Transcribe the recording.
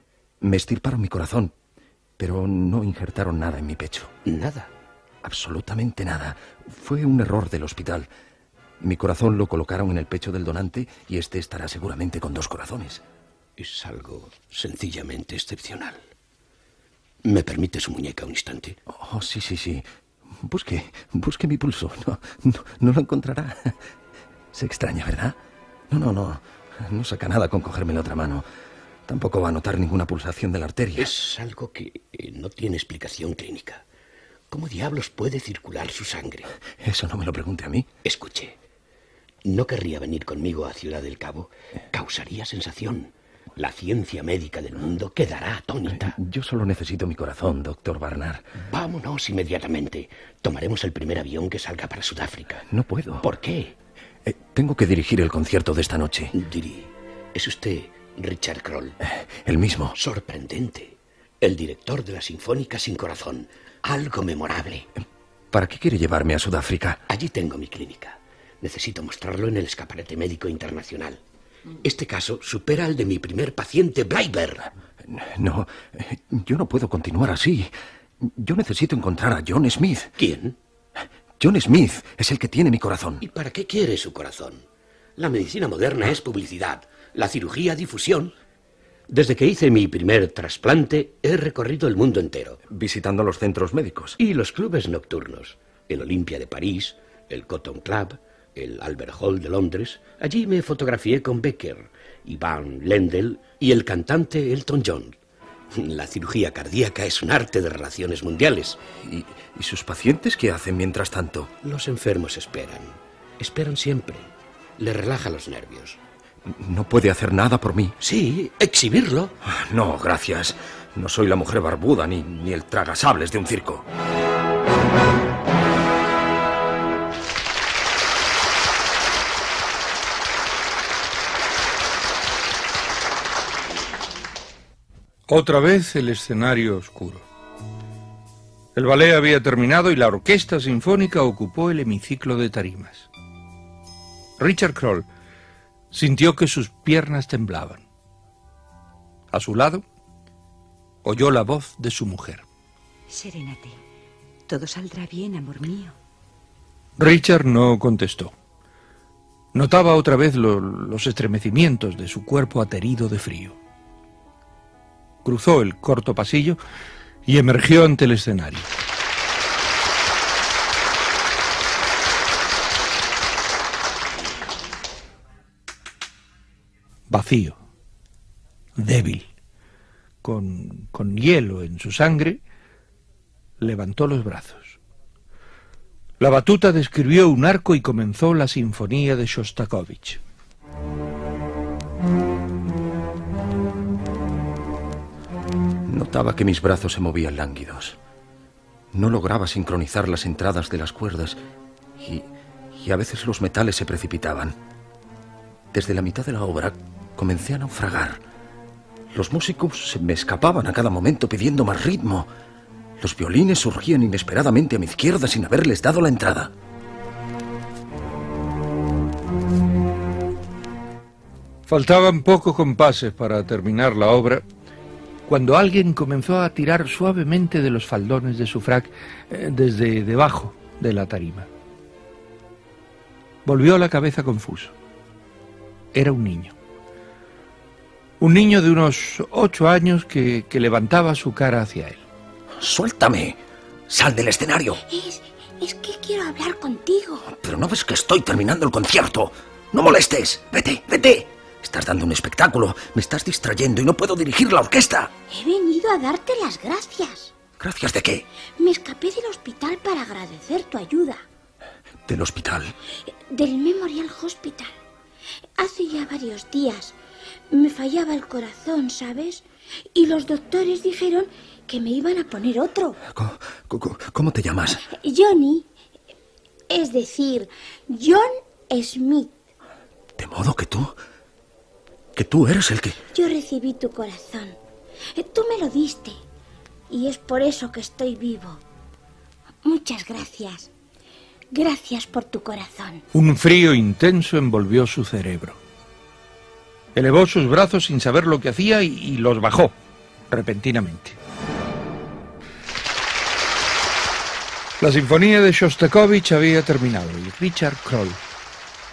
Me estirparon mi corazón, pero no injertaron nada en mi pecho. ¿Nada? Absolutamente nada. Fue un error del hospital. Mi corazón lo colocaron en el pecho del donante y este estará seguramente con dos corazones. Es algo sencillamente excepcional. ¿Me permite su muñeca un instante? Oh, sí, sí, sí. Busque, busque mi pulso. No, no, no lo encontrará. Se extraña, ¿verdad? No, no, no. No saca nada con cogerme la otra mano. Tampoco va a notar ninguna pulsación de la arteria. Es algo que eh, no tiene explicación clínica. ¿Cómo diablos puede circular su sangre? Eso no me lo pregunte a mí. Escuche. ¿No querría venir conmigo a Ciudad del Cabo? Causaría sensación. La ciencia médica del mundo quedará atónita. Yo solo necesito mi corazón, doctor Barnard. Vámonos inmediatamente. Tomaremos el primer avión que salga para Sudáfrica. No puedo. ¿Por qué? Eh, tengo que dirigir el concierto de esta noche. Diri, es usted Richard Kroll. El mismo. Sorprendente. El director de la Sinfónica sin Corazón. Algo memorable. ¿Para qué quiere llevarme a Sudáfrica? Allí tengo mi clínica. Necesito mostrarlo en el escaparate médico internacional. Este caso supera al de mi primer paciente, Bleiber. No, yo no puedo continuar así. Yo necesito encontrar a John Smith. ¿Quién? John Smith es el que tiene mi corazón. ¿Y para qué quiere su corazón? La medicina moderna es publicidad, la cirugía difusión. Desde que hice mi primer trasplante, he recorrido el mundo entero. Visitando los centros médicos. Y los clubes nocturnos. El Olympia de París, el Cotton Club, el Albert Hall de Londres. Allí me fotografié con Becker, Ivan Lendl y el cantante Elton John. La cirugía cardíaca es un arte de relaciones mundiales. ¿Y, y sus pacientes qué hacen mientras tanto? Los enfermos esperan. Esperan siempre. Le relaja los nervios. ¿No puede hacer nada por mí? Sí, exhibirlo. No, gracias. No soy la mujer barbuda ni, ni el tragasables de un circo. Otra vez el escenario oscuro. El ballet había terminado y la orquesta sinfónica ocupó el hemiciclo de tarimas. Richard Kroll sintió que sus piernas temblaban. A su lado, oyó la voz de su mujer. Serénate. Todo saldrá bien, amor mío. Richard no contestó. Notaba otra vez lo- los estremecimientos de su cuerpo aterido de frío. Cruzó el corto pasillo y emergió ante el escenario. Vacío, débil, con, con hielo en su sangre, levantó los brazos. La batuta describió un arco y comenzó la sinfonía de Shostakovich. Notaba que mis brazos se movían lánguidos. No lograba sincronizar las entradas de las cuerdas y, y a veces los metales se precipitaban. Desde la mitad de la obra comencé a naufragar. Los músicos se me escapaban a cada momento pidiendo más ritmo. Los violines surgían inesperadamente a mi izquierda sin haberles dado la entrada. Faltaban pocos compases para terminar la obra cuando alguien comenzó a tirar suavemente de los faldones de su frac eh, desde debajo de la tarima. Volvió la cabeza confuso. Era un niño. Un niño de unos ocho años que, que levantaba su cara hacia él. ¡Suéltame! ¡Sal del escenario! Es, es que quiero hablar contigo. Pero no ves que estoy terminando el concierto. No molestes. Vete, vete. Estás dando un espectáculo, me estás distrayendo y no puedo dirigir la orquesta. He venido a darte las gracias. ¿Gracias de qué? Me escapé del hospital para agradecer tu ayuda. ¿Del hospital? Del Memorial Hospital. Hace ya varios días me fallaba el corazón, ¿sabes? Y los doctores dijeron que me iban a poner otro. ¿Cómo, cómo te llamas? Johnny. Es decir, John Smith. ¿De modo que tú que tú eres el que... Yo recibí tu corazón. Tú me lo diste. Y es por eso que estoy vivo. Muchas gracias. Gracias por tu corazón. Un frío intenso envolvió su cerebro. Elevó sus brazos sin saber lo que hacía y, y los bajó repentinamente. La sinfonía de Shostakovich había terminado y Richard Kroll